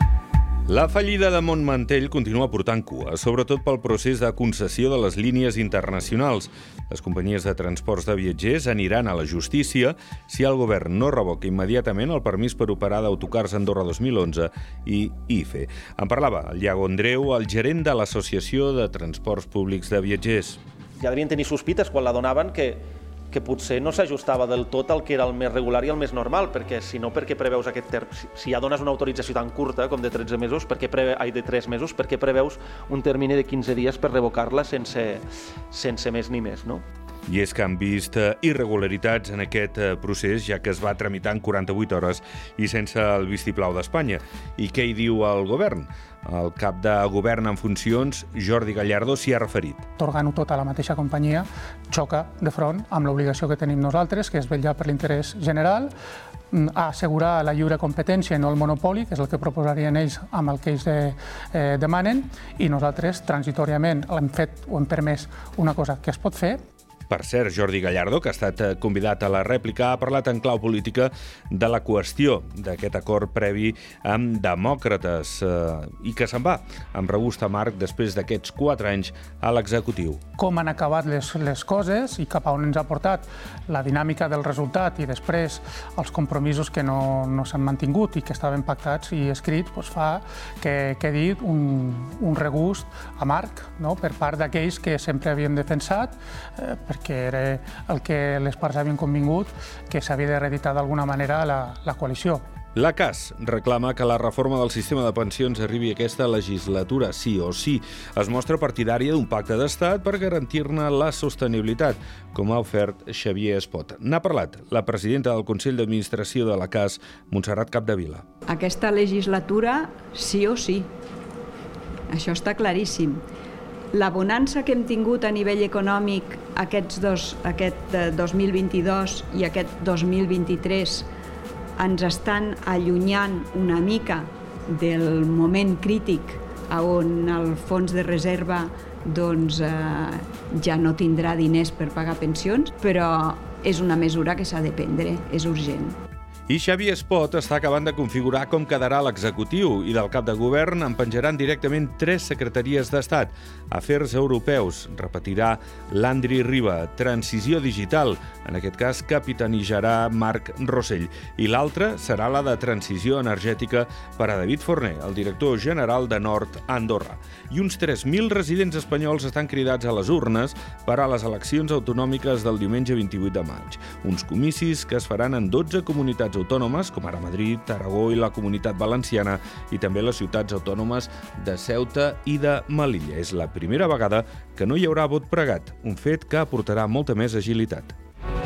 La fallida de Montmantell continua portant cua, sobretot pel procés de concessió de les línies internacionals. Les companyies de transports de viatgers aniran a la justícia si el govern no revoca immediatament el permís per operar d'autocars Andorra 2011 i IFE. En parlava el Iago Andreu, el gerent de l'Associació de Transports Públics de Viatgers. Ja devien tenir sospites quan la donaven que que potser no s'ajustava del tot al que era el més regular i el més normal, perquè si no, perquè preveus aquest term... Si ja dones una autorització tan curta com de 13 mesos, perquè preve... ai, de 3 mesos, perquè preveus un termini de 15 dies per revocar-la sense, sense més ni més, no? I és que han vist eh, irregularitats en aquest eh, procés, ja que es va tramitar en 48 hores i sense el vistiplau d'Espanya. I què hi diu el govern? El cap de govern en funcions, Jordi Gallardo, s'hi ha referit. Torgant-ho tot a la mateixa companyia xoca de front amb l'obligació que tenim nosaltres, que és vetllar per l'interès general, mm, a assegurar la lliure competència i no el monopoli, que és el que proposarien ells amb el que ells de, eh, demanen, i nosaltres transitoriament hem fet o hem permès una cosa que es pot fer, per cert, Jordi Gallardo, que ha estat eh, convidat a la rèplica, ha parlat en clau política de la qüestió d'aquest acord previ amb demòcrates eh, i que se'n va amb regust amarg després d'aquests quatre anys a l'executiu. Com han acabat les, les coses i cap a on ens ha portat la dinàmica del resultat i després els compromisos que no, no s'han mantingut i que estaven pactats i escrits doncs fa que quedi un, un regust amarg no? per part d'aquells que sempre havien defensat eh, perquè que era el que les parts havien convingut, que s'havia de reeditar d'alguna manera la, la coalició. La CAS reclama que la reforma del sistema de pensions arribi a aquesta legislatura sí o sí. Es mostra partidària d'un pacte d'estat per garantir-ne la sostenibilitat, com ha ofert Xavier Espot. N'ha parlat la presidenta del Consell d'Administració de la CAS, Montserrat Capdevila. Aquesta legislatura sí o sí. Això està claríssim la bonança que hem tingut a nivell econòmic aquests dos, aquest 2022 eh, i aquest 2023 ens estan allunyant una mica del moment crític on el fons de reserva doncs, eh, ja no tindrà diners per pagar pensions, però és una mesura que s'ha de prendre, és urgent. I Xavi Espot està acabant de configurar com quedarà l'executiu i del cap de govern en penjaran directament tres secretaries d'Estat. Afers europeus, repetirà l'Andri Riba. Transició digital, en aquest cas capitanijarà Marc Rossell. I l'altra serà la de transició energètica per a David Forner, el director general de Nord Andorra. I uns 3.000 residents espanyols estan cridats a les urnes per a les eleccions autonòmiques del diumenge 28 de maig. Uns comicis que es faran en 12 comunitats autònomes, com ara Madrid, Aragó i la Comunitat Valenciana, i també les ciutats autònomes de Ceuta i de Melilla. És la primera vegada que no hi haurà vot pregat, un fet que aportarà molta més agilitat.